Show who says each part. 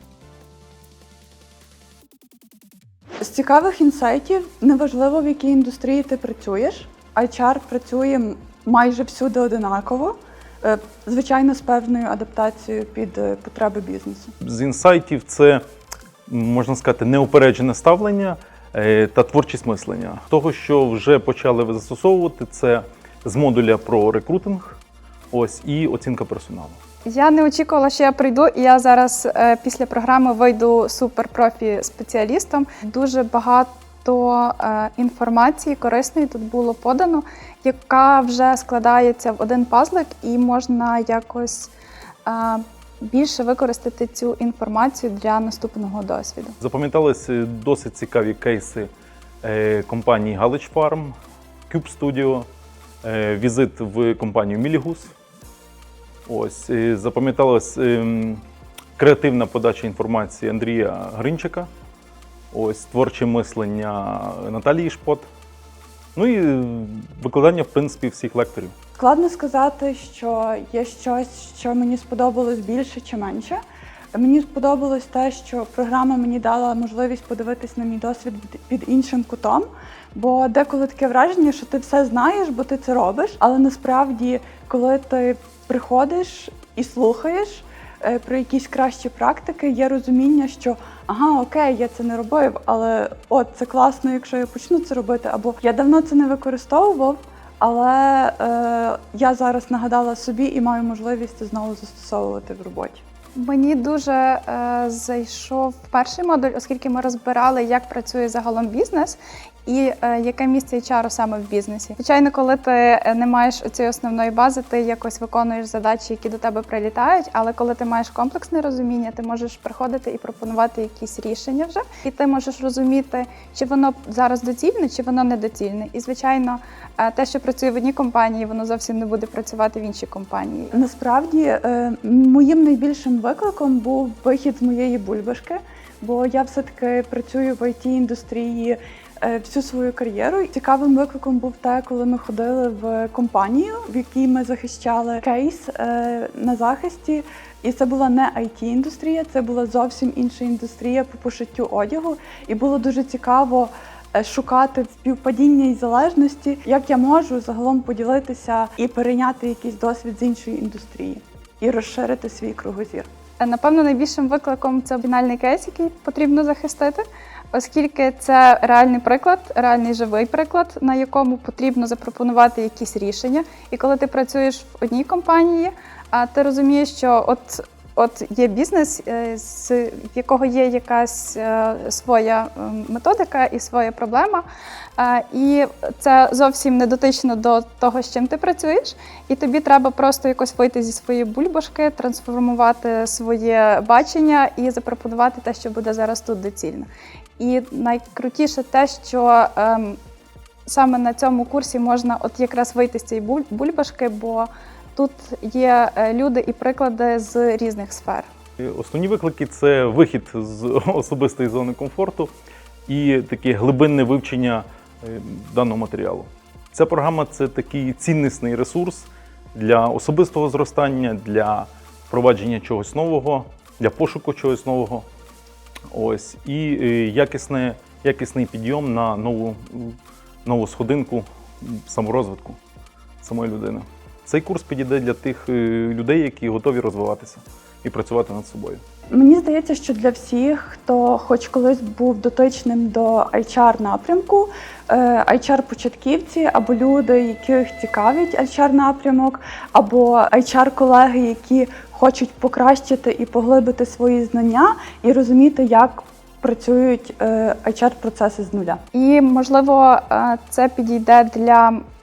Speaker 1: З цікавих інсайтів неважливо, в якій індустрії ти працюєш. HR працює майже всюди одинаково, е, звичайно, з певною адаптацією під е, потреби бізнесу.
Speaker 2: З інсайтів це можна сказати неупереджене ставлення е, та творчість мислення. Того, що вже почали ви застосовувати, це з модуля про рекрутинг, ось і оцінка персоналу.
Speaker 3: Я не очікувала, що я прийду, і я зараз після програми вийду суперпрофі спеціалістом. Дуже багато е, інформації корисної тут було подано, яка вже складається в один пазлик, і можна якось е, більше використати цю інформацію для наступного досвіду.
Speaker 2: Запам'яталися досить цікаві кейси е, компанії Галич Фарм, Cube Studio, е, візит в компанію Мілігус. Ось е, запам'яталась ем, креативна подача інформації Андрія Гринчика. Ось творче мислення Наталії Шпот. Ну і викладання, в принципі, всіх лекторів.
Speaker 1: Складно сказати, що є щось, що мені сподобалось більше чи менше. Мені сподобалось те, що програма мені дала можливість подивитись на мій досвід під- іншим кутом. Бо деколи таке враження, що ти все знаєш, бо ти це робиш. Але насправді, коли ти приходиш і слухаєш про якісь кращі практики, є розуміння, що ага, окей, я це не робив, але от це класно, якщо я почну це робити, або я давно це не використовував. Але е, я зараз нагадала собі і маю можливість це знову застосовувати в роботі.
Speaker 3: Мені дуже е, зайшов перший модуль, оскільки ми розбирали, як працює загалом бізнес і е, яке місце HR саме в бізнесі. Звичайно, коли ти е, не маєш цієї основної бази, ти якось виконуєш задачі, які до тебе прилітають. Але коли ти маєш комплексне розуміння, ти можеш приходити і пропонувати якісь рішення вже, і ти можеш розуміти, чи воно зараз доцільне, чи воно недоцільне. І звичайно, е, те, що працює в одній компанії, воно зовсім не буде працювати в іншій компанії.
Speaker 1: Насправді, е, моїм найбільшим викликом був вихід з моєї бульбашки, бо я все-таки працюю в it індустрії всю свою кар'єру. Цікавим викликом був те, коли ми ходили в компанію, в якій ми захищали кейс е, на захисті. І це була не it індустрія, це була зовсім інша індустрія по пошиттю одягу. І було дуже цікаво е, шукати співпадіння і залежності, як я можу загалом поділитися і перейняти якийсь досвід з іншої індустрії і розширити свій кругозір.
Speaker 3: Е, Напевно, найбільшим викликом це фінальний кейс, який потрібно захистити, оскільки це реальний приклад, реальний живий приклад, на якому потрібно запропонувати якісь рішення. І коли ти працюєш в одній компанії, а ти розумієш, що от. От є бізнес, е, з якого є якась е, своя е, методика і своя проблема, і це зовсім не дотично до того, з чим ти працюєш, і тобі треба просто якось вийти зі своєї бульбашки, трансформувати своє бачення і запропонувати те, що буде зараз тут доцільно. І найкрутіше те, що ем, саме на цьому курсі можна от якраз вийти з цієї буль- бульбашки, бо тут є е, люди і приклади з різних сфер.
Speaker 2: Основні виклики це вихід з особистої зони комфорту і таке глибинне вивчення е, даного матеріалу. Ця програма це такий ціннісний ресурс для особистого зростання, для впровадження чогось нового, для пошуку чогось нового. Ось, і е, якісне, якісний підйом на нову, нову сходинку саморозвитку самої людини. Цей курс підійде для тих е, людей, які готові розвиватися і працювати над собою.
Speaker 1: Мені здається, що для всіх, хто хоч колись був дотичним до HR напрямку, HR початківці або люди, яких цікавить HR напрямок, або HR колеги, які хочуть покращити і поглибити свої знання і розуміти, як працюють HR процеси з нуля.
Speaker 3: І можливо, е, це підійде для